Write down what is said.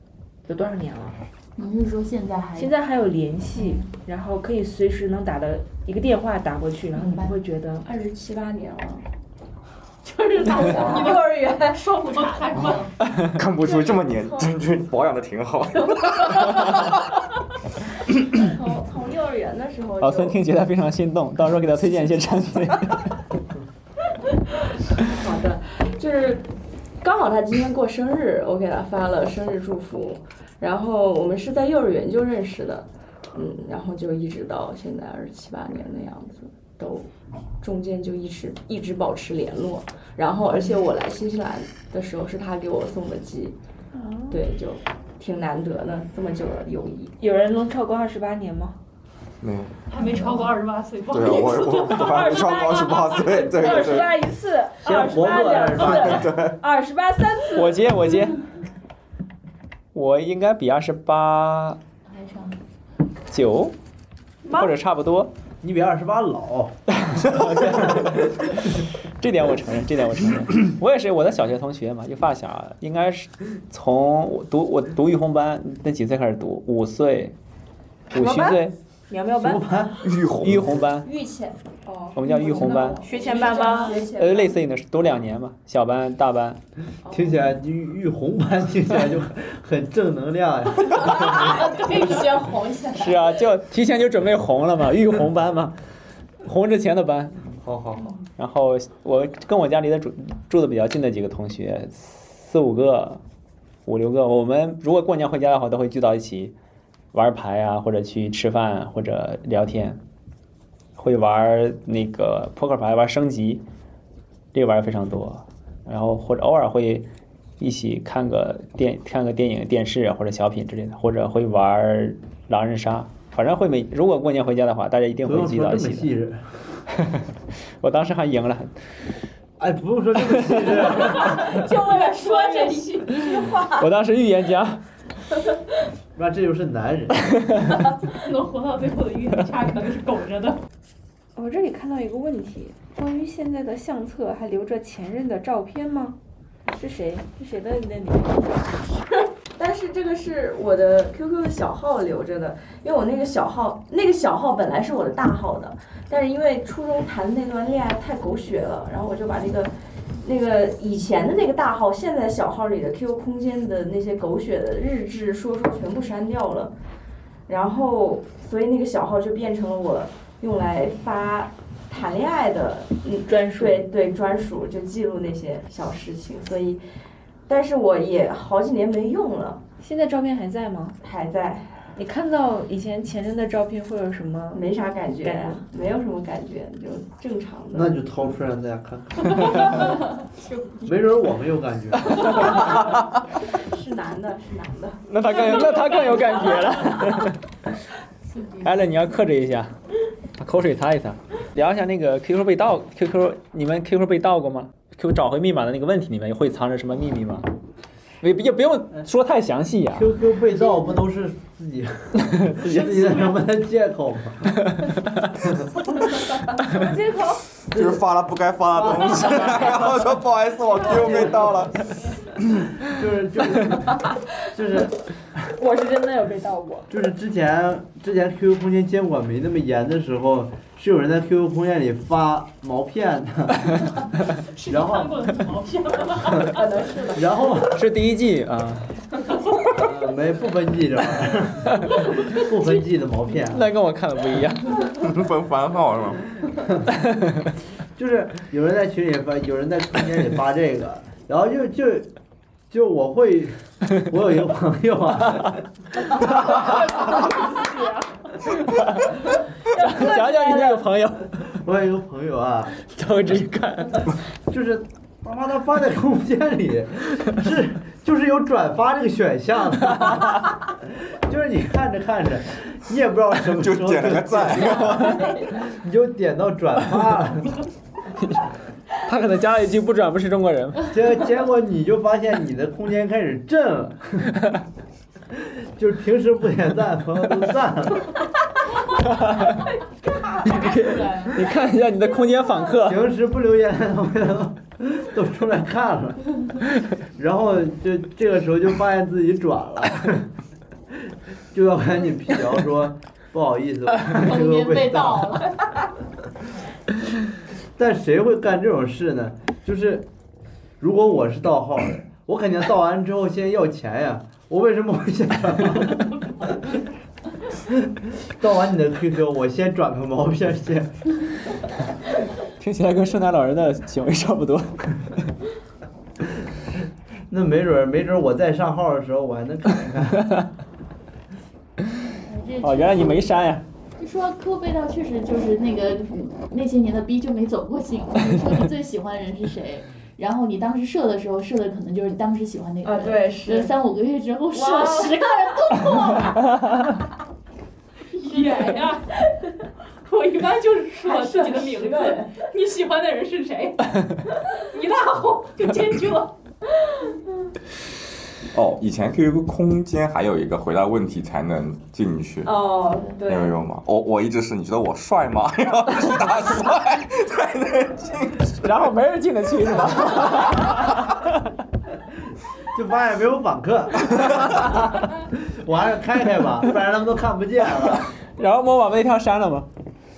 有多少年了？你是说现在还现在还有联系，然后可以随时能打的一个电话打过去，然后你不会觉得哎二十七八年了，就是大你幼儿园双不太慢，看不出这么年，真是保养的挺好。从从幼儿园的时候老就孙听觉得非常心动，到时候给他推荐一些产品。好的，就是刚好他今天过生日，我给他发了生日祝福，然后我们是在幼儿园就认识的，嗯，然后就一直到现在二十七八年的样子，都中间就一直一直保持联络，然后而且我来新西兰的时候是他给我送的鸡，对，就挺难得的这么久的友谊。有人能超过二十八年吗？ 没有，还没超过二十八岁，不好对意啊，思。我我我还没超过二十八岁，对二对十对，八一次，行二，十我八过两二十八次，了。二十八三次。我接，我接，我应该比二十八还长？九或者差不多，你比二十八老，这点我承认，这点我承认。我也是我的小学同学嘛，就发小，应该是从我读我读育红班那几岁开始读，五岁、五么虚班岁苗苗怎么班、盘？玉红育红班，御前哦，我们叫育红班，学前班吗？学前呃，类 似于那是读两年嘛，小班、大班。听起来玉玉红盘听起来就很很正能量呀。可以先红起来。是啊，就提前就准备红了嘛，育红班嘛，红之前的班。好好好，然后我跟我家离得住住的比较近的几个同学，四五个、五六个，我们如果过年回家的话，都会聚到一起玩牌啊，或者去吃饭，啊或者聊天，会玩那个扑克牌，玩升级，这个玩的非常多。然后或者偶尔会一起看个电看个电影、电视啊或者小品之类的，或者会玩狼人杀，反正会每如果过年回家的话，大家一定不会用聚说到这一么起的。细致，我当时还赢了。哎，不用说这么 细致。就为了说这一句话，我当时预言家，那这就是男人，能活到最后的预言家可能是苟着的。我这里看到一个问题，关于现在的相册还留着前任的照片吗？是谁？是谁的那里？ 但是这个是我的 QQ 的小号留着的，因为我那个小号，那个小号本来是我的大号的，但是因为初中谈的那段恋爱太狗血了，然后我就把那个。那个以前的那个大号，现在小号里的 QQ 空间的那些狗血的日志、说说全部删掉了，然后所以那个小号就变成了我用来发谈恋爱的嗯专属，对对专属就记录那些小事情，所以，但是我也好几年没用了，现在照片还在吗？还在，你看到以前前任的照片会有什么？没啥感觉感，没有什么感觉，就正常那的。就掏出来让大家看看。没准我没有感觉。是男的，是男的。那他更有，那他更有感觉了。艾伦，你要克制一下，把口水擦一擦。聊一下那个 QQ 被盗，QQ 你们 QQ 被盗过吗？Q 找回密码的那个问题里面会藏着什么秘密吗？也也不用说太详细呀、 QQ 被盗不都是自 己自己自己在什么的借口吗？借口？就是发了不该发的东西， 然后说不好意思，我 Q 被盗了。就是就是就是 我是真的有被盗过。就是之前之前 QQ 空间监管没那么严的时候，是有人在 QQ 空间里发毛片的，是你然后看过的毛片吗？然 后、是第一季啊，呃没不分季这玩意儿，不分季的毛片，那跟我看的不一样。 分番号是吗？就是有人在群里发，有人在空间里发这个，然后就就就我会，我有一个朋友啊，讲讲你那个朋友，我有一个朋友啊，周志看，就是我把它放在空间里，是就是有转发这个选项的， 就是你看着看着，你也不知道什么时就候点了个赞，你就点到转发了。他可能加了一句“不转不是中国人结结果你就发现你的空间开始震了， 就是平时不点赞，朋友都赞了。”，你看一下你的空间访客，平时不留言的朋友都出来看了，然后就这个时候就发现自己转了，就要赶紧辟谣说不好意思，我这个呃被盗了。但谁会干这种事呢？就是如果我是盗号的，我肯定盗完之后先要钱呀，我为什么会先转毛？ 盗完你的 QQ，我先转个毛片先。听起来跟圣诞老人的行为差不多。那没准儿，没准儿我再上号的时候，我还能看一看。哦，原来你没删呀？说 Q 被盗确实就是那个嗯那些年的逼就没走过心。你说你最喜欢的人是谁？然后你当时射的时候射的可能就是你当时喜欢那个啊，人。对，呃是三五个月之后射哇十 个人都错了。演呀！ 我一般就是说还自己剩的名十字个人，你喜欢的人是谁？ 一大红就进去了。哦，以前 QQ 空间还有一个回答问题才能进去，哦，你对，有用吗？我我一直是你觉得我帅 吗？然后是打帅才能进去。 然后没人进得去是吧？就发现没有访客， 我还是开开吧，不然他们都看不见了。然后某宝那条删了吗？